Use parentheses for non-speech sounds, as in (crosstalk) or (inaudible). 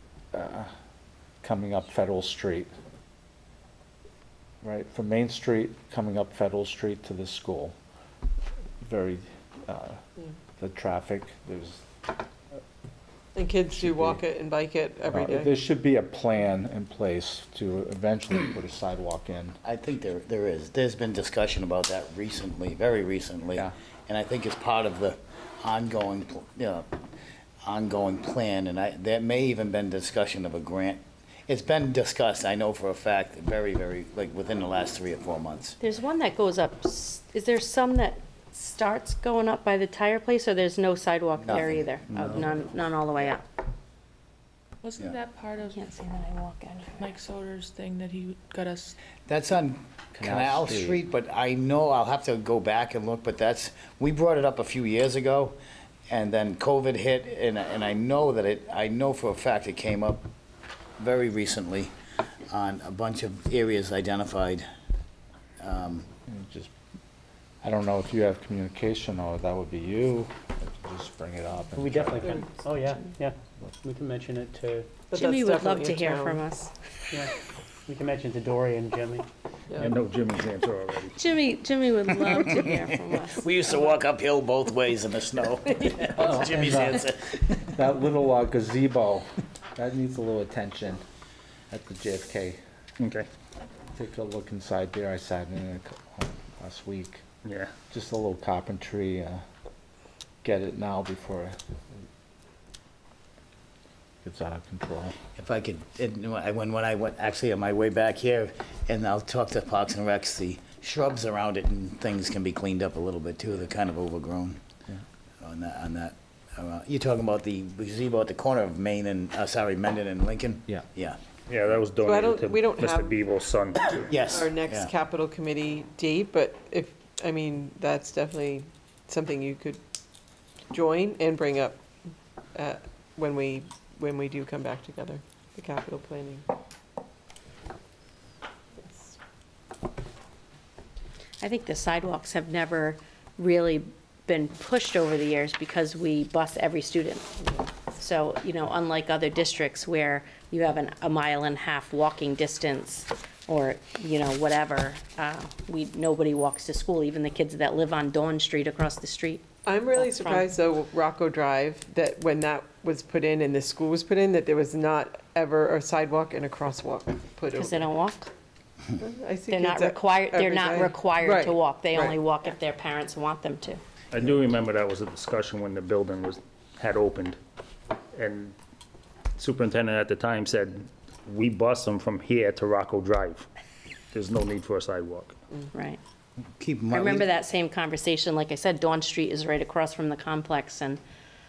uh, coming up Federal Street. Right, from Main Street coming up Federal Street to the school. Very, uh, Hmm. the traffic, there's. And kids do Should be. walk it and bike it every uh, day. There should be a plan in place to eventually put a sidewalk in. I think there, there is. There's been discussion about that recently, very recently. Yeah. And I think it's part of the ongoing, pl- you know, ongoing plan, and I, there may even been discussion of a grant. It's been discussed, I know for a fact, very, very, like, within the last three or four months. There's one that goes up, s- is there some that starts going up by the tire place, or there's no sidewalk there Nothing, either? Oh, None, none all the way up? Yeah. Wasn't that part of Can't say that I walk anywhere. Mike Soder's thing that he got us? That's on Canal Canal Street. Street, but I know, I'll have to go back and look, but that's, we brought it up a few years ago, and then COVID hit, and, and I know that it, I know for a fact it came up very recently on a bunch of areas identified. And Just, I don't know if you have communication or that would be you, just bring it up. and We try- definitely can, oh, yeah, yeah, we can mention it to, But Jimmy that's would love to definitely a hear from town. us. yeah, we can mention to Dory and Jimmy. Yeah. I know Jimmy's answer already. Jimmy, Jimmy would love to hear (laughs) from us. We used to walk uphill both ways in the (laughs) snow. That's Jimmy's answer. That little uh, gazebo, that needs a little attention at the JFK. Okay, Take a look inside there. I sat in it uh, last week. yeah. Just a little carpentry, uh, get it now before it gets out of control. If I could, it- when, when I went, actually on my way back here, and I'll talk to Parks and Recs, the shrubs around it and things can be cleaned up a little bit too, they're kind of overgrown on that, on that. uh, You're talking about the gazebo at the corner of Main and, uh, sorry, Mendon and Lincoln? Yeah. Yeah, Yeah, that was I donated don't- to we don't have- Mr. Beeble's son. too. yes. Our next yeah. capital committee date, but if, I mean, that's definitely something you could join and bring up uh, when we, when we do come back together, the capital planning. I think the sidewalks have never really been pushed over the years because we bus every student. So, you know, unlike other districts where you have an, a mile and a half walking distance or, you know, whatever, uh, we, nobody walks to school, even the kids that live on Dawn Street across the street. I'm really That's fun. surprised though, Rocco Drive, that when that was put in and the school was put in, that there was not ever a sidewalk and a crosswalk put Because they over. don't walk. I see They're kids not e- required, they're every not day. required to Right, walk. They right. only walk if their parents want them to. I do remember that was a discussion when the building was, had opened. And superintendent at the time said, we bus them from here to Rocco Drive. There's no need for a sidewalk. Right. Keep in I mind- remember that same conversation, like I said, Dawn Street is right across from the complex, and,